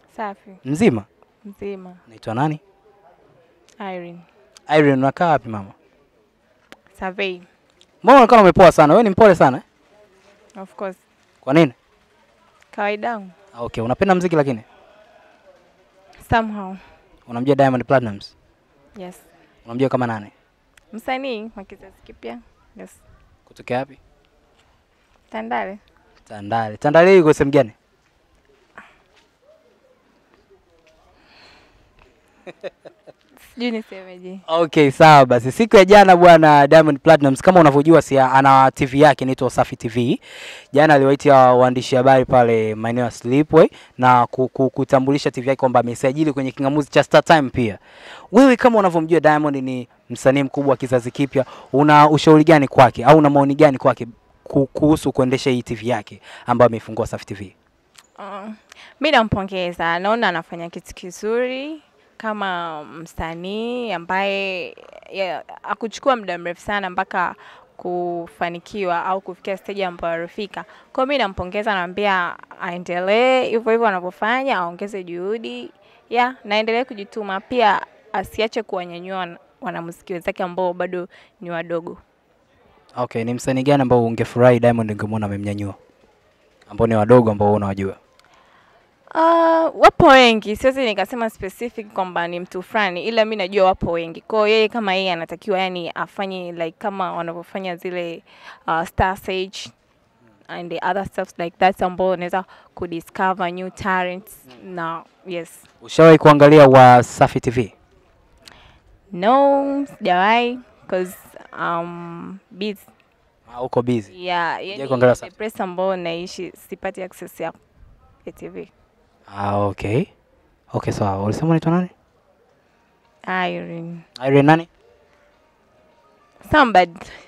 Safi mzima? mzima. Naitwa nani? Irene Irene, unakaa wapi mama? Survey. Mbona unaonekana umepoa sana? Wewe ni mpole sana eh? Of course. Kwa nini? Kawaida yangu. Ah, Okay, unapenda mziki lakini Somehow. unamjua Diamond Platnumz? Yes. Unamjua kama nani? Msanii wa kizazi kipya. Yes. Kutokea wapi? Tandale. Tandale. Tandale yuko sehemu gani? Sijui nisemeje. Okay, sawa basi. Siku ya jana bwana Diamond Platnumz kama unavyojua si ana TV yake inaitwa Wasafi TV. Jana aliwaitia waandishi habari pale maeneo ya Slipway na ku- ku- kutambulisha TV yake kwamba amesajili kwenye kingamuzi cha Star Time pia. Wewe kama unavyomjua Diamond ni msanii mkubwa wa kizazi kipya, una ushauri gani kwake au una maoni gani kwake ku- kuhusu kuendesha hii TV yake ambayo ameifungua Wasafi TV? Uh, mi nampongeza, naona anafanya kitu kizuri kama msanii ambaye akuchukua muda mrefu sana mpaka kufanikiwa au kufikia stage ambayo alifika. Kwa mimi mi nampongeza, naambia aendelee hivyo hivyo anavyofanya, aongeze juhudi ya naendelee kujituma, pia asiache kuwanyanyua wanamuziki wenzake ambao bado ni wadogo. Okay, ni msanii gani ambao ungefurahi Diamond ungemwona amemnyanyua? Ambao ni wadogo ambao unawajua? Uh, wapo wengi, siwezi nikasema specific kwamba ni mtu fulani, ila mi najua wapo wengi. Kwa hiyo yeye kama yeye anatakiwa yani afanye like kama wanavyofanya zile uh, Star Stage and the other stuff like that ambao unaweza kudiscover new talents na yes. Ushawahi kuangalia Wasafi TV? No, sijawahi because um busy. Ah, uko busy. Yeah, kuangalia yani press ambao naishi sipati access ya TV. Ah, okay. Okay, sawa. Ulisema unaitwa nani? Irene. Irene nani? Sambad.